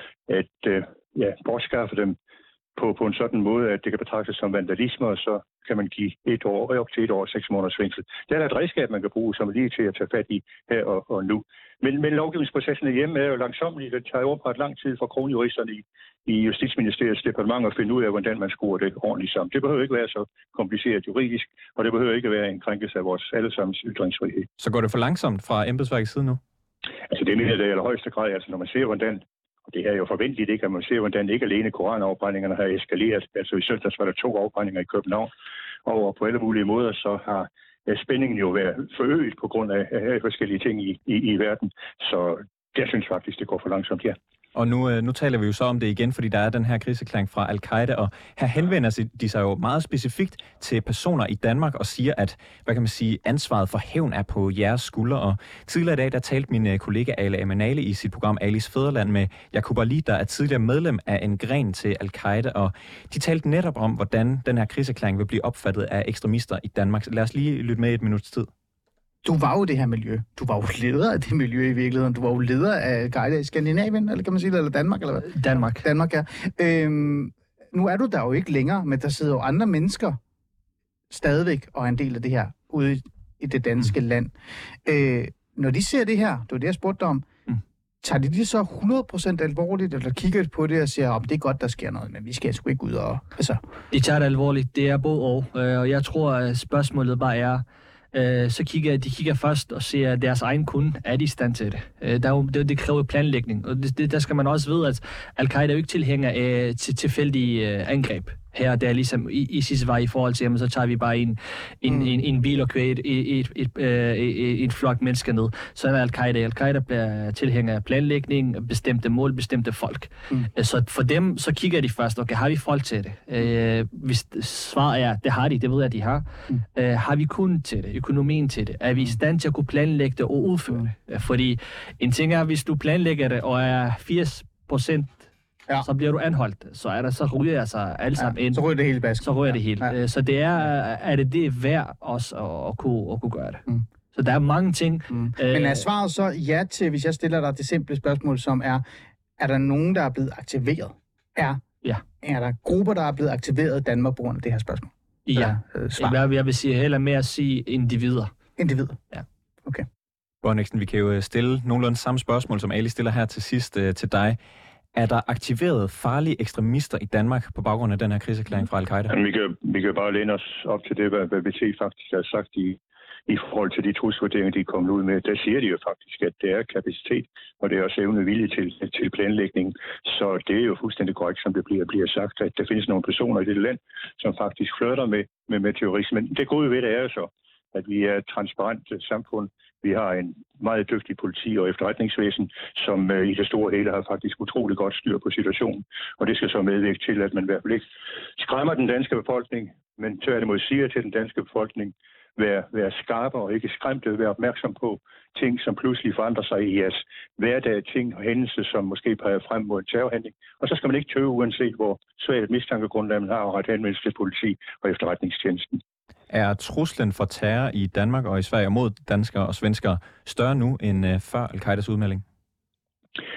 at øh, ja, bortskaffe dem på, på en sådan måde, at det kan betragtes som vandalisme, og så kan man give et år, op til et år, seks måneders fængsel. Det er der et redskab, man kan bruge, som er lige til at tage fat i her og, og nu. Men, men lovgivningsprocessen hjemme er jo langsommelig. Det tager jo ret lang tid for kronjuristerne i, i Justitsministeriets departement at finde ud af, hvordan man skruer det ordentligt sammen. Det behøver ikke være så kompliceret juridisk, og det behøver ikke være en krænkelse af vores allesammens ytringsfrihed. Så går det for langsomt fra embedsværkets side nu? Altså det mener jeg i allerhøjeste grad. Altså når man ser, hvordan og det er jo forventeligt ikke, at man ser, hvordan ikke alene koranafbrændingerne har eskaleret. Altså i søndags var der to afbrændinger i København, og på alle mulige måder så har spændingen jo været forøget på grund af, forskellige ting i, i, i verden. Så jeg synes faktisk, det går for langsomt, ja. Og nu, øh, nu taler vi jo så om det igen, fordi der er den her kriseklang fra al-Qaida, og her henvender de sig jo meget specifikt til personer i Danmark og siger, at hvad kan man sige, ansvaret for hævn er på jeres skuldre. Og tidligere i dag, der talte min øh, kollega Ale Amanali i sit program Alis Fæderland med Jakub Ali, der er tidligere medlem af en gren til al-Qaida, og de talte netop om, hvordan den her kriseklang vil blive opfattet af ekstremister i Danmark. Lad os lige lytte med et minuts tid du var jo det her miljø. Du var jo leder af det miljø i virkeligheden. Du var jo leder af Guide i Skandinavien, eller kan man sige det, eller Danmark, eller hvad? Danmark. Danmark, ja. Øhm, nu er du der jo ikke længere, men der sidder jo andre mennesker stadigvæk og er en del af det her ude i det danske mm. land. Øh, når de ser det her, det var det, jeg spurgte dig om, mm. tager de det så 100% alvorligt, eller kigger de på det og siger, om oh, det er godt, der sker noget, men vi skal sgu ikke ud og... Altså. De tager det alvorligt, det er både og, øh, og jeg tror, at spørgsmålet bare er, øh, så kigger de kigger først og ser, at deres egen kunde er de i stand til det. Øh, der er jo, det, det kræver planlægning, og det, det, der skal man også vide, at Al-Qaida er jo ikke tilhænger af til, tilfældige øh, angreb her der ligesom ISIS var i forhold til, jamen, så tager vi bare en, en, mm. en, en bil og kører et, et, et, et, øh, et, et flok mennesker ned. Så er Al-Qaida. Al-Qaida bliver tilhænger af planlægning, bestemte mål, bestemte folk. Mm. Øh, så for dem, så kigger de først, okay, har vi folk til det? Øh, hvis svaret er, det har de, det ved jeg, de har. Mm. Øh, har vi kun til det, økonomien til det? Er vi i stand til at kunne planlægge det og udføre det? Mm. Fordi en ting er, hvis du planlægger det, og er 80 procent ja. så bliver du anholdt. Så er der så ryger jeg sig alle sammen ja, ind. Så ryger det hele bas. Så ryger ja. det hele. Ja. Så det er, er det det værd også at, at, kunne, at kunne gøre det. Mm. Så der er mange ting. Mm. Men er svaret så ja til, hvis jeg stiller dig det simple spørgsmål, som er, er der nogen, der er blevet aktiveret? Er, ja. er der grupper, der er blevet aktiveret i Danmark på grund af det her spørgsmål? Ja. Øh, svar. Jeg, jeg vil sige heller mere at sige individer. Individer? Ja. Okay. Bonniksen, vi kan jo stille nogenlunde samme spørgsmål, som Ali stiller her til sidst uh, til dig. Er der aktiveret farlige ekstremister i Danmark på baggrund af den her kriserklæring fra Al-Qaida? Vi kan, vi kan bare læne os op til det, hvad, hvad BT faktisk har sagt i, i forhold til de trusvurderinger, de er kommet ud med. Der siger de jo faktisk, at det er kapacitet, og det er også evne vilje til, til planlægning. Så det er jo fuldstændig korrekt, som det bliver, bliver sagt, at der findes nogle personer i det land, som faktisk flytter med, med, med terrorisme. Men det gode ved det er jo så, at vi er et transparent øh, samfund, vi har en meget dygtig politi og efterretningsvæsen, som øh, i det store hele har faktisk utrolig godt styr på situationen. Og det skal så medvirke til, at man i hvert fald ikke skræmmer den danske befolkning, men tværtimod siger til den danske befolkning, være, være skarpe og ikke skræmte, øh, være opmærksom på ting, som pludselig forandrer sig i jeres hverdag, ting og hændelser, som måske peger frem mod en terrorhandling. Og så skal man ikke tøve, uanset hvor svagt et mistankegrundlag man har, at rette henvendelse til politi og efterretningstjenesten. Er truslen for terror i Danmark og i Sverige mod danskere og svenskere større nu end uh, før al-Qaidas udmelding?